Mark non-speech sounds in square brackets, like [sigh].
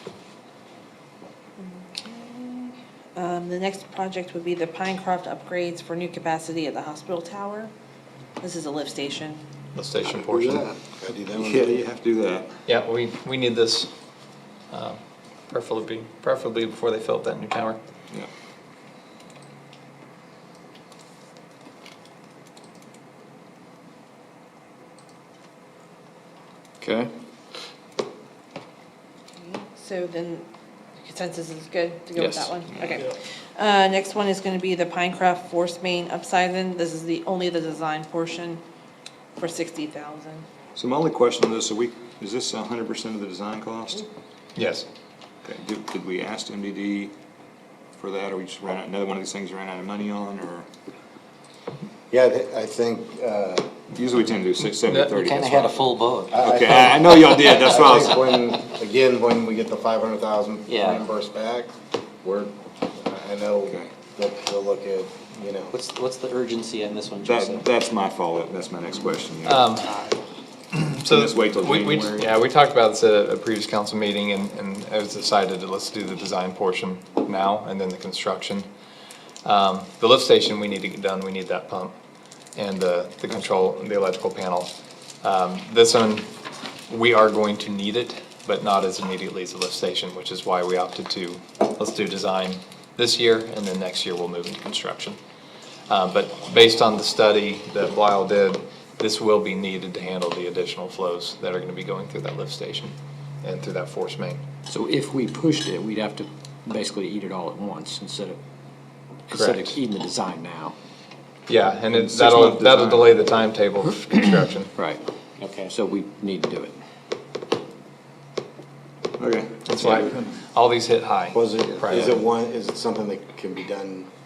Um, the next project would be the Pinecroft upgrades for new capacity at the hospital tower. This is a lift station. The station Do portion. that. Gotta do that one. Yeah, you have to do that. Yeah, we, we need this, uh, preferably, preferably before they fill up that new tower. Yeah. Okay, So then consensus is good to go with Yes. that one? Okay. Uh, next one is gonna be the Pinecroft force main upsizing. This is the, only the design portion for sixty thousand. So my only question on this, are we, is this hundred percent of the design cost? Yes. Okay, did, did we ask MDD for that, or we just ran out, another one of these things we ran out of money on, or? yeah, I thi- I think, uh, Usually we tend to do six, seven, We thirty. kinda that's had a why. full boat. I- I Okay, [laughs] think- I I know y'all did, that's why I [laughs] I was, think when, again, when we get the five hundred thousand Yeah. reimbursed back, we're, I know, Okay. they'll, they'll look at, you know. What's, what's the urgency on this one, that, Joseph? that's my fault, that's my next question. yeah. Um, So. Just wait till we- we- January. Yeah, we talked about this at a previous council meeting and, and it was decided that let's do the design portion now and then the construction. Um, the lift station, we need to get done, we need that pump and the, the control, the electrical panel. Um, this one, we are going to need it, but not as immediately as the lift station, which is why we opted to, let's do design this year and then next year we'll move into construction. Uh, but based on the study that Lyle did, this will be needed to handle the additional flows that are gonna be going through that lift station and through that force main. So if we pushed it, we'd have to basically eat it all at once instead of, instead of Correct. eating the design now. Yeah, and it, that'll, Six-month that'll design. delay the timetable of [clears throat] construction. Right. Okay. So we need to do it. Okay, That's why all these hit high. Was it, is prior. it one, is it something that can be done